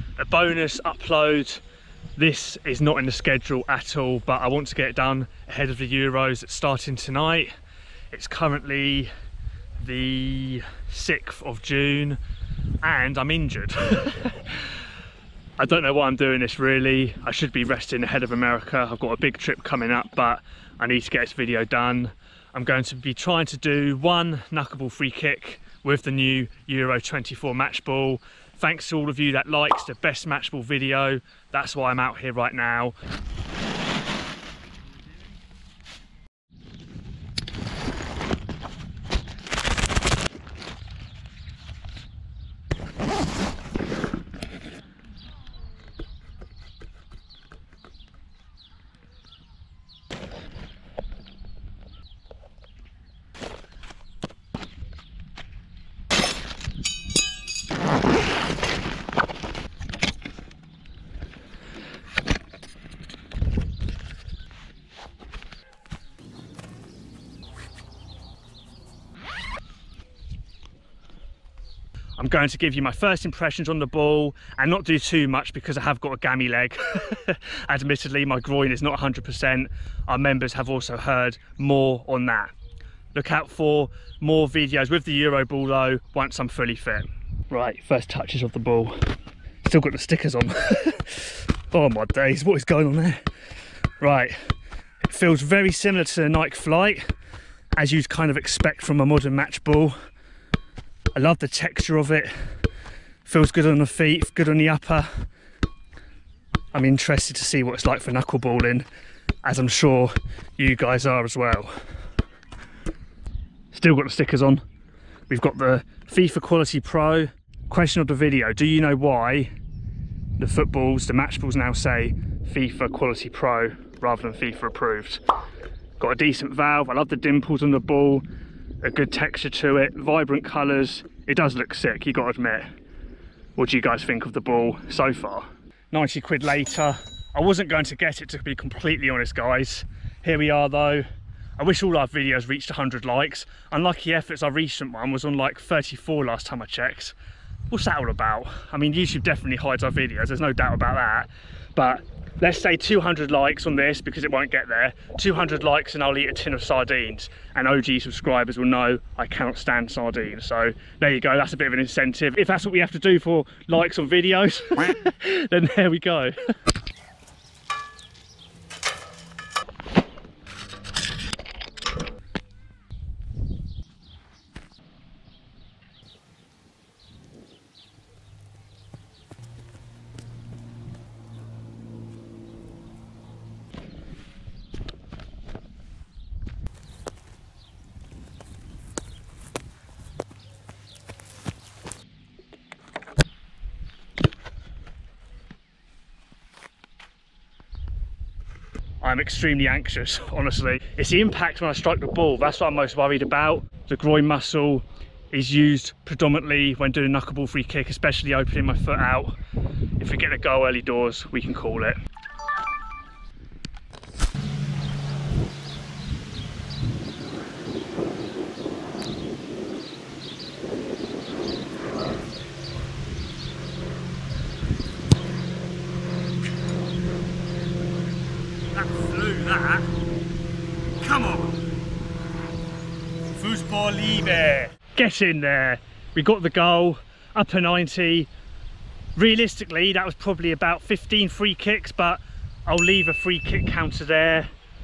A bonus upload. This is not in the schedule at all, but I want to get it done ahead of the Euros starting tonight. It's currently the 6th of June and I'm injured. I don't know why I'm doing this really. I should be resting ahead of America. I've got a big trip coming up, but I need to get this video done. I'm going to be trying to do one knuckleball free kick with the new Euro 24 match ball. Thanks to all of you that likes the best match ball video. That's why I'm out here right now. I'm going to give you my first impressions on the ball and not do too much because I have got a gammy leg. Admittedly, my groin is not 100%. Our members have also heard more on that. Look out for more videos with the Euro ball though once I'm fully fit. Right, first touches of the ball. Still got the stickers on. oh my days, what is going on there? Right, it feels very similar to the Nike Flight as you'd kind of expect from a modern match ball I love the texture of it. Feels good on the feet, good on the upper. I'm interested to see what it's like for knuckleballing, as I'm sure you guys are as well. Still got the stickers on. We've got the FIFA Quality Pro. Question of the video, do you know why the footballs, the match balls now say FIFA Quality Pro rather than FIFA approved? Got a decent valve, I love the dimples on the ball, a good texture to it, vibrant colours. It does look sick, you got to admit. What do you guys think of the ball so far? 90 quid later. I wasn't going to get it to be completely honest guys. Here we are though. I wish all our videos reached 100 likes. Unlucky efforts, our recent one was on like 34 last time I checked. What's that all about? I mean, YouTube definitely hides our videos, there's no doubt about that. But let's say 200 likes on this because it won't get there. 200 likes and i'll eat a tin of sardines. And og subscribers will know i cannot stand sardines. So there you go. That's a bit of an incentive. If that's what we have to do for likes on videos then there we go I'm extremely anxious, honestly. It's the impact when I strike the ball, that's what I'm most worried about. The groin muscle is used predominantly when doing a knuckleball free kick, especially opening my foot out. If we get a goal early doors, we can call it. That. Come on. Fussballliebe. Get in there. We got the goal, upper 90. Realistically, that was probably about 15 free kicks, but I'll leave a free kick counter there.